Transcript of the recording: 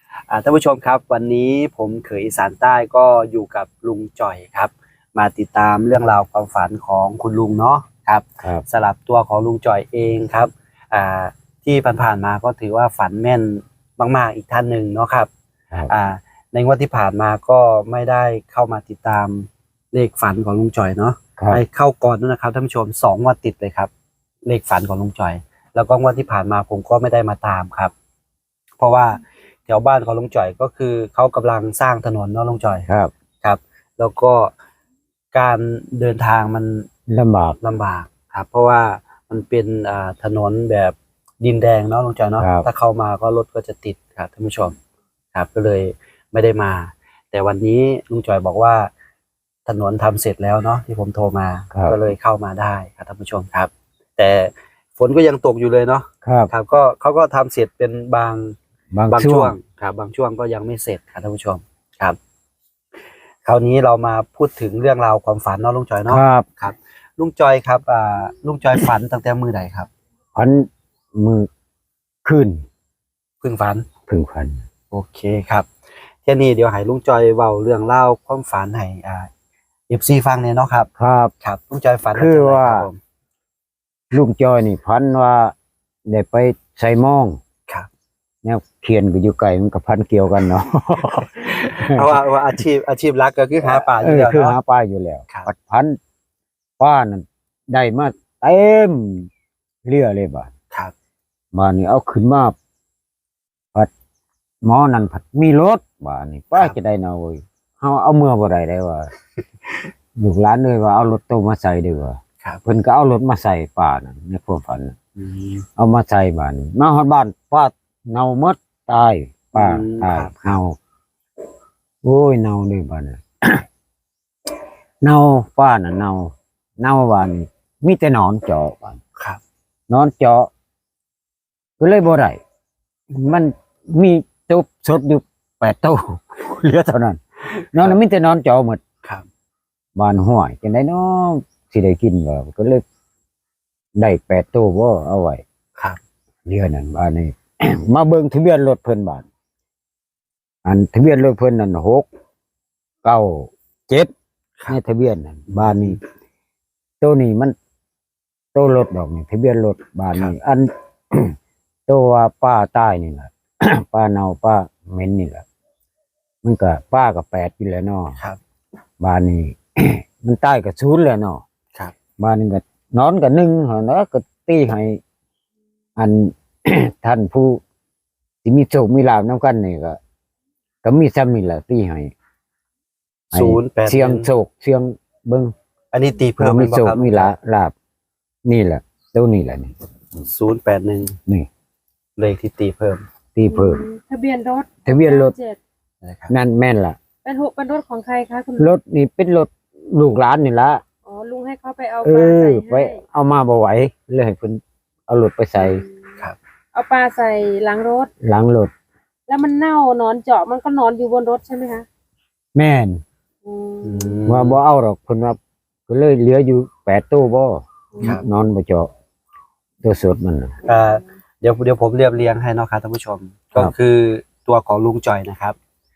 อ่าท่านผู้ชมครับ วันนี้ผมเขยอีสานใต้ก็อยู่กับลุงจ่อยครับ มาติดตามเรื่องราวความฝันของคุณลุงเนาะครับครับสลับตัวของลุงจ่อยเองครับอ่าที่ผ่านๆมาก็ถือว่าฝันแม่นมากๆอีกท่านหนึ่งเนาะครับครับอ่าในงวดที่ผ่านมาก็ไม่ได้เข้ามาติดตามเลขฝันของลุงจ่อยเนาะครับไปเข้าก่อนนู้นนะครับท่านผู้ชมสองงวันติดเลยครับ เลขฝันของลุงจ่อย แล้วก็งวดที่ผ่านมาผมก็ไม่ได้มาตามครับ เพราะว่าแถวบ้านของลุงจ่อยก็คือเขากำลังสร้างถนนเนาะลุงจ่อยครับครับ แล้วก็การเดินทางมันลำบากลำบากครับ เพราะว่ามันเป็นอ่าถนนแบบดินแดงเนาะลุงจ่อยเนาะครับถ้าเข้ามาก็รถก็จะติดครับท่านผู้ชมครับ ก็เลยไม่ได้มา แต่วันนี้ลุงจ่อยบอกว่าถนนทำเสร็จแล้วเนาะที่ผมโทรมาครับก็เลยเข้ามาได้ครับท่านผู้ชมครับ แต่ฝนก็ยังตกอยู่เลยเนาะครับ ครับก็เขาก็ทำเสร็จเป็นบางบางบางช่ช่ววงงครับบางช่วงก็ยังไม่เสร็จครับท่านผู้ชมครับ คราวนี้เรามาพูดถึงเรื่องราวความฝันเนาะลุงจอยคเนาะรับครับลุงจอยครับอ่าลุงจอยฝันตั้งแต่มือใดครับพันมือขึ้นเพิ่งฝันพึ่งพัน โอเคครับเที่ยนี้เดี๋ยวให้ลุงจอยเว้าเรื่องเล่าความฝันให้อ่าเอฟซีฟังเนี่ยเนาะครับ ครับครับลุงจอยฝันคือจังไดว่ารับผม ลุงจอยนี่พันว่าได้ไปใส่หมองครับเนี่ยเขียนก็อยู่ไกลมันกับพันเกี่ยวกันเนาะเพราะว่าว่าอาชีพอาชีพหลักก็คือหาปลาอเอยู่อแล้วคือหาเนาะปลาอยู่แล้วครับปัดพันป้านั่นได้มาเต็มเรือเลยบ่าครับมานี่เอาขึ้นมาผัดหมอนั่นผัดมีรถบ้านี่ป้าจะได้นาเว้ยเฮาเอาเมื่อบ่ได้ได้ว่าลูกหลานเลยว่าเอารถตู้มาใส่ดีกว่า ครับ เพิ่นก็เอารถมาใส่ป่านั่นในความฝันน่ะอืม เอามาใส่บ้านมาฮอดบ้านป้าเน่าหมดตายป้าอืมตายครับเน่าโอ้ยเน่าเลยบ้านน่ะ เน่าป้าน่ะเน่าเน่าบ้านนี่มีแต่หนอนเจาะบ้านครับนอนเจาะก็เลยบ่ได้มันมีตุบสดอยู่แปดตู้ เหลือเท่านั้นนอนนั้นมีแต่นอนเจาะหมดครับ บ้านห้วยจังได๋น้อ สิได้กินบ่ก็เลยได้แปดตู้บ่เอาไว้ครับเหลือนั่นบ้านนี้มาเบิ่งทะเบียนรถเพิ่นบ้านอันทะเบียนรถเพิ่นนั่นหกเก้าเจ็ดครับในทะเบียนนั่นบ้านนี้ตัวนี้มันตัวรถดอกนี่ทะเบียนรถบ้านนี้อันตัวว่าป้าใต้นี่แหละป้าเนาป้าเหม็นนี่แหละมันก็ป้ากับแปดอยู่แล้วเนาะครับบ้านนี้ มันใต้กับศูนย์แล้วเนาะครั บบ้านนี้ก็นอนกับหนึ่งหั้นแล้วก็ตีให้ อัน ท่านผู้ที่มีโชคมีลาภน้ำกันนี่ก็ ก็มีซ้ำนี่แหละตีให้ให้ศูนย์แปดเสียงโชคเสียงเบิ้งอันนี้ตีเพิ่มมีไหมโชคครับมีลาลาบ นี่แหละตัวนี้แหละนี่ศูนย์แปดหนึ่งนี่เลขที่ตีเพิ่ม ตีเพิ่ม ทะเบียนรถทะเบียนรถเจ็ดนะครับนั่นแม่นล่ะเป็นหกเป็นรถของใครคะคุณรถนี่เป็นรถลูกหลานนี่ละอ๋อลุง ให้เขาไปเอาเอปลาอใส่ไปให้เอามาบ่ไหวเลยให้เพิ่นเอารถไปใส่ครับเอาปลาใส่หลังรถ หลังรถแล้วมันเน่านอนเจาะมันก็นอนอยู่บนรถใช่ไหมคะแม่นอืมอืมว่าบ่เอาหรอกเพิ่นว่าก็เลยเหลืออยู่แปดตู้บ่ครับ นอนบ่เจาะตัวสดมันน่ะเอ่อเดี๋ยวเดี๋ยวผมเรียบเรียงให้เนาะครับท่านผู้ชม ครัก็บ คือตัวของลุงจอยนะครับ